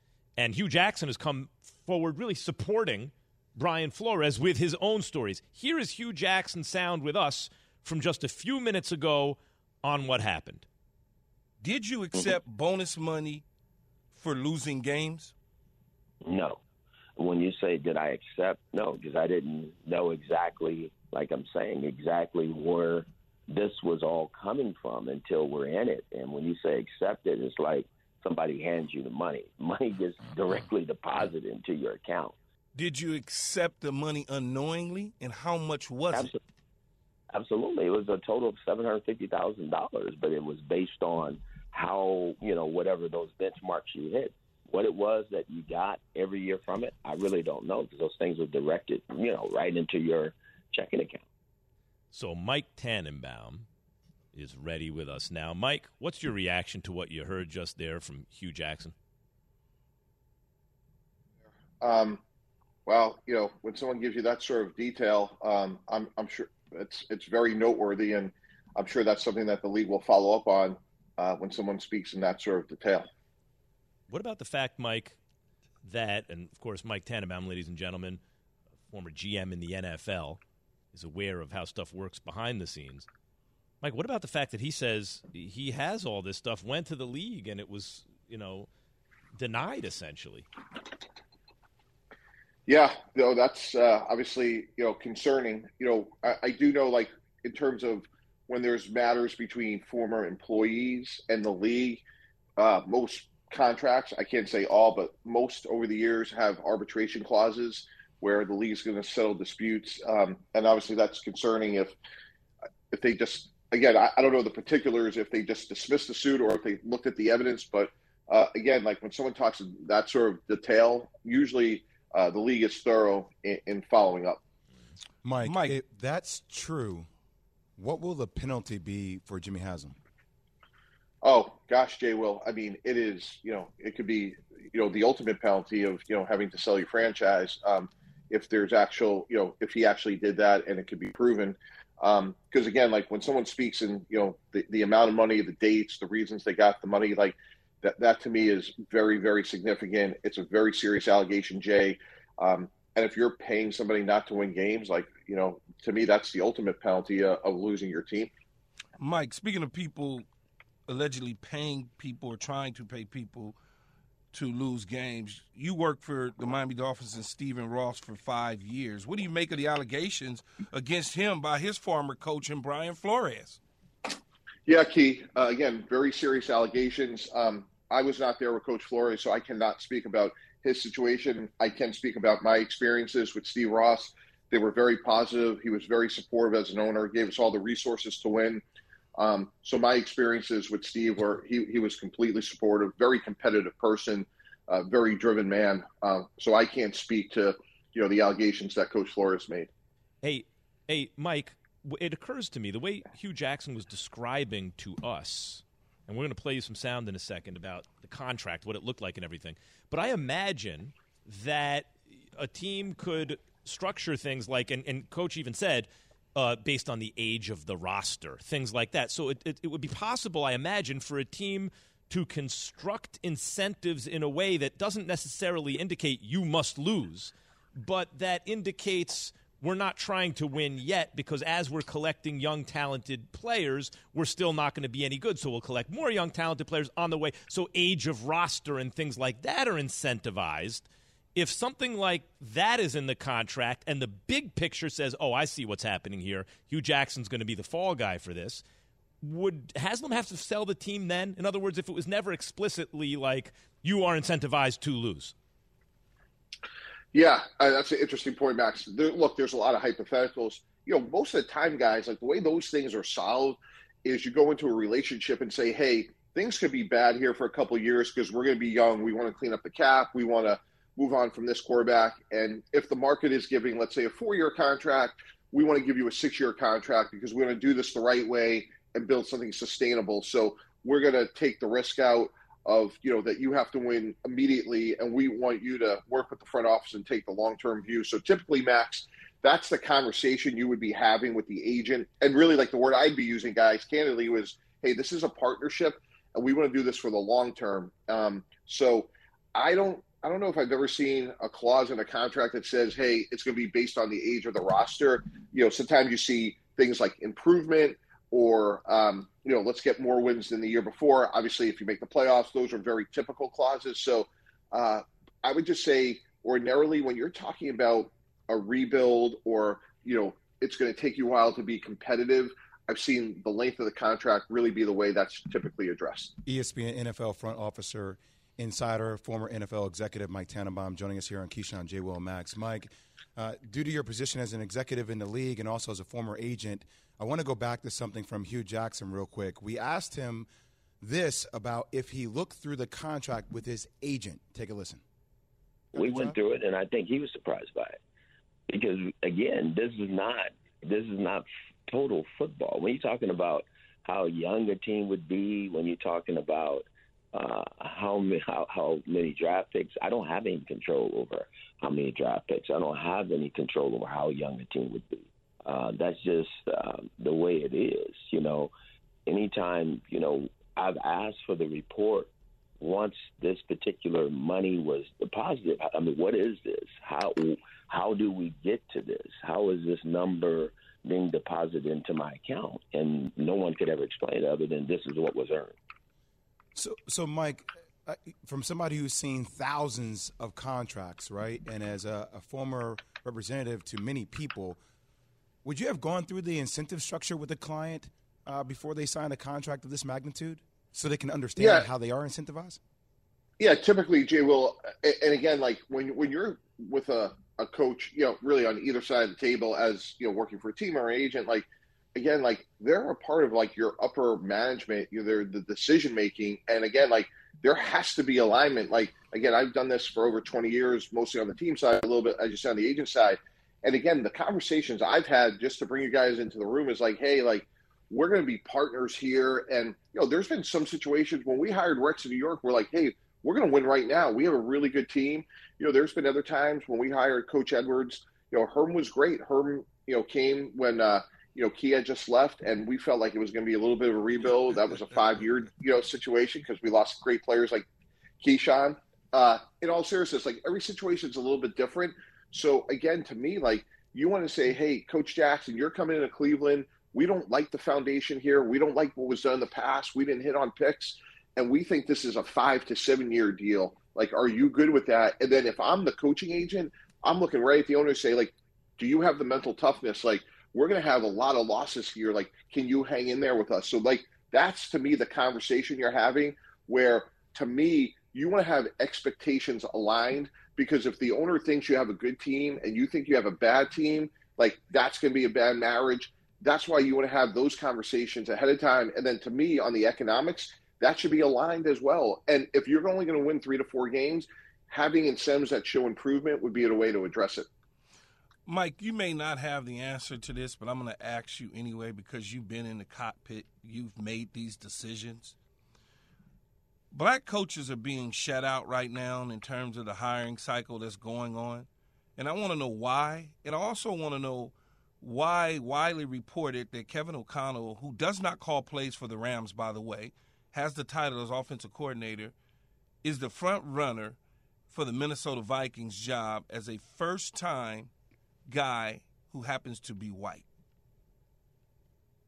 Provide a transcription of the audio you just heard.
And Hue Jackson has come forward really supporting Brian Flores with his own stories. Here is Hue Jackson sound with us from just a few minutes ago on what happened. Did you accept bonus money for losing games? No. When you say did I accept, no, because I didn't know exactly, like I'm saying, exactly where this was all coming from until we're in it. And when you say accept it, it's like somebody hands you the money. Money gets mm-hmm. directly deposited into your account. Did you accept the money unknowingly, and how much was Absolutely. it? Absolutely, it was a total of seven hundred fifty thousand dollars, but it was based on how you know whatever those benchmarks you hit. What it was that you got every year from it, I really don't know because those things were directed, you know, right into your checking account. So Mike Tannenbaum is ready with us now. Mike, what's your reaction to what you heard just there from Hue Jackson? Um, well, you know, when someone gives you that sort of detail, um, I'm, I'm sure it's it's very noteworthy, and I'm sure that's something that the league will follow up on uh, when someone speaks in that sort of detail. What about the fact, Mike, that, and of course, Mike Tannenbaum, ladies and gentlemen, former GM in the NFL, is aware of how stuff works behind the scenes. Mike, what about the fact that he says he has all this stuff, went to the league, and it was, you know, denied essentially? Yeah, know, that's uh, obviously, you know, concerning. You know, I, I do know, like, in terms of when there's matters between former employees and the league, uh, most contracts, I can't say all, but most over the years have arbitration clauses where the league is going to settle disputes, um, and obviously that's concerning if if they just again I, I, don't know the particulars if they just dismissed the suit or if they looked at the evidence, but uh, again, like when someone talks that sort of detail, usually uh, the league is thorough in, in following up. Mike, Mike, if that's true, what will the penalty be for Jimmy Haslam? Oh gosh, Jay will. I mean, it is. You know, it could be. You know, the ultimate penalty of you know having to sell your franchise. Um, if there's actual, you know, if he actually did that and it could be proven. Because um, again, like when someone speaks in you know the, the amount of money, the dates, the reasons they got the money, like that that to me is very very significant. It's a very serious allegation, Jay. Um, and if you're paying somebody not to win games, like you know, to me that's the ultimate penalty of, of losing your team. Mike, speaking of people allegedly paying people or trying to pay people to lose games. You worked for the Miami Dolphins and Stephen Ross for five years. What do you make of the allegations against him by his former coach and Brian Flores? Yeah, Key. Uh, again, very serious allegations. Um, I was not there with Coach Flores, so I cannot speak about his situation. I can speak about my experiences with Steve Ross. They were very positive. He was very supportive as an owner, gave us all the resources to win. Um, so my experiences with Steve were he, he was completely supportive, very competitive person, uh, very driven man. Uh, so I can't speak to you know the allegations that Coach Flores made. Hey, hey, Mike. It occurs to me the way Hue Jackson was describing to us, and we're going to play you some sound in a second about the contract, what it looked like, and everything. But I imagine that a team could structure things like, and, and Coach even said, uh, based on the age of the roster, things like that. So it, it, it would be possible, I imagine, for a team to construct incentives in a way that doesn't necessarily indicate you must lose, but that indicates we're not trying to win yet because as we're collecting young talented players we're still not going to be any good. So we'll collect more young talented players on the way. So age of roster and things like that are incentivized if something like that is in the contract and the big picture says, oh, I see what's happening here, Hue Jackson's going to be the fall guy for this, would Haslam have to sell the team then? In other words, if it was never explicitly like, you are incentivized to lose? Yeah, that's an interesting point, Max. There, look, there's a lot of hypotheticals. You know, most of the time, guys, like the way those things are solved is you go into a relationship and say, hey, things could be bad here for a couple years because we're going to be young. We want to clean up the cap. We want to move on from this quarterback. And if the market is giving, let's say, a four year contract, we want to give you a six year contract because we want to do this the right way and build something sustainable. So we're going to take the risk out of, you know, that you have to win immediately. And we want you to work with the front office and take the long term view. So typically, Max, that's the conversation you would be having with the agent. And really, like the word I'd be using, guys, candidly, was, hey, this is a partnership and we want to do this for the long term. Um, so I don't I don't know if I've ever seen a clause in a contract that says, "Hey, it's going to be based on the age of the roster." You know, sometimes you see things like improvement or um, you know, let's get more wins than the year before. Obviously, if you make the playoffs, those are very typical clauses. So, uh, I would just say, ordinarily, when you're talking about a rebuild or you know, it's going to take you a while to be competitive. I've seen the length of the contract really be the way that's typically addressed. ESPN NFL front officer insider, former NFL executive Mike Tannenbaum joining us here on Keyshawn J. Will Max. Mike, uh, due to your position as an executive in the league and also as a former agent, I want to go back to something from Hue Jackson real quick. We asked him this about if he looked through the contract with his agent. Take a listen. We went through it, and I think he was surprised by it because, again, this is not this is not total football. When you're talking about how young a team would be, when you're talking about uh, how, how how many draft picks. I don't have any control over how many draft picks. I don't have any control over how young a team would be. Uh, that's just uh, the way it is. You know, anytime you know I've asked for the report once this particular money was deposited. I mean, what is this? How how do we get to this? How is this number being deposited into my account? And no one could ever explain it other than this is what was earned. So, so Mike, uh, from somebody who's seen thousands of contracts, right, and as a, a, former representative to many people, would you have gone through the incentive structure with the client uh, before they sign a contract of this magnitude, so they can understand yeah. how they are incentivized? Yeah, typically, Jay will, and again, like when when you're with a, a coach, you know, really on either side of the table, as you know, working for a team or an agent, like again, like they're a part of like your upper management, you know, they're the decision making, and again, like there has to be alignment. Like again, I've done this for over 20 years, mostly on the team side, a little bit as you said on the agent side. And again, the conversations I've had just to bring you guys into the room is like, hey, like we're going to be partners here, and you know, there's been some situations when we hired Rex in New York, we're like, hey, we're going to win right now. We have a really good team. You know, there's been other times when we hired Coach Edwards. You know, Herm was great. Herm, you know, came when uh, you know, had just left, and we felt like it was going to be a little bit of a rebuild. That was a five-year, you know, situation because we lost great players like Keyshawn. Uh, in all seriousness, like every situation is a little bit different. So again, to me, like you want to say, hey, Coach Jackson, you're coming into Cleveland. We don't like the foundation here. We don't like what was done in the past. We didn't hit on picks, and we think this is a five to seven-year deal. Like, are you good with that? And then if I'm the coaching agent, I'm looking right at the owner and say, like, do you have the mental toughness? Like, we're going to have a lot of losses here. Like, can you hang in there with us? So, like, that's to me the conversation you're having where to me, you want to have expectations aligned because if the owner thinks you have a good team and you think you have a bad team, like that's going to be a bad marriage. That's why you want to have those conversations ahead of time. And then to me, on the economics, that should be aligned as well. And if you're only going to win three to four games, having incentives that show improvement would be a way to address it. Mike, you may not have the answer to this, but I'm going to ask you anyway because you've been in the cockpit, you've made these decisions. Black coaches are being shut out right now in terms of the hiring cycle that's going on. And I want to know why. And I also want to know why Wiley reported that Kevin O'Connell, who does not call plays for the Rams, by the way, has the title as offensive coordinator, is the front runner for the Minnesota Vikings job as a first time guy who happens to be white?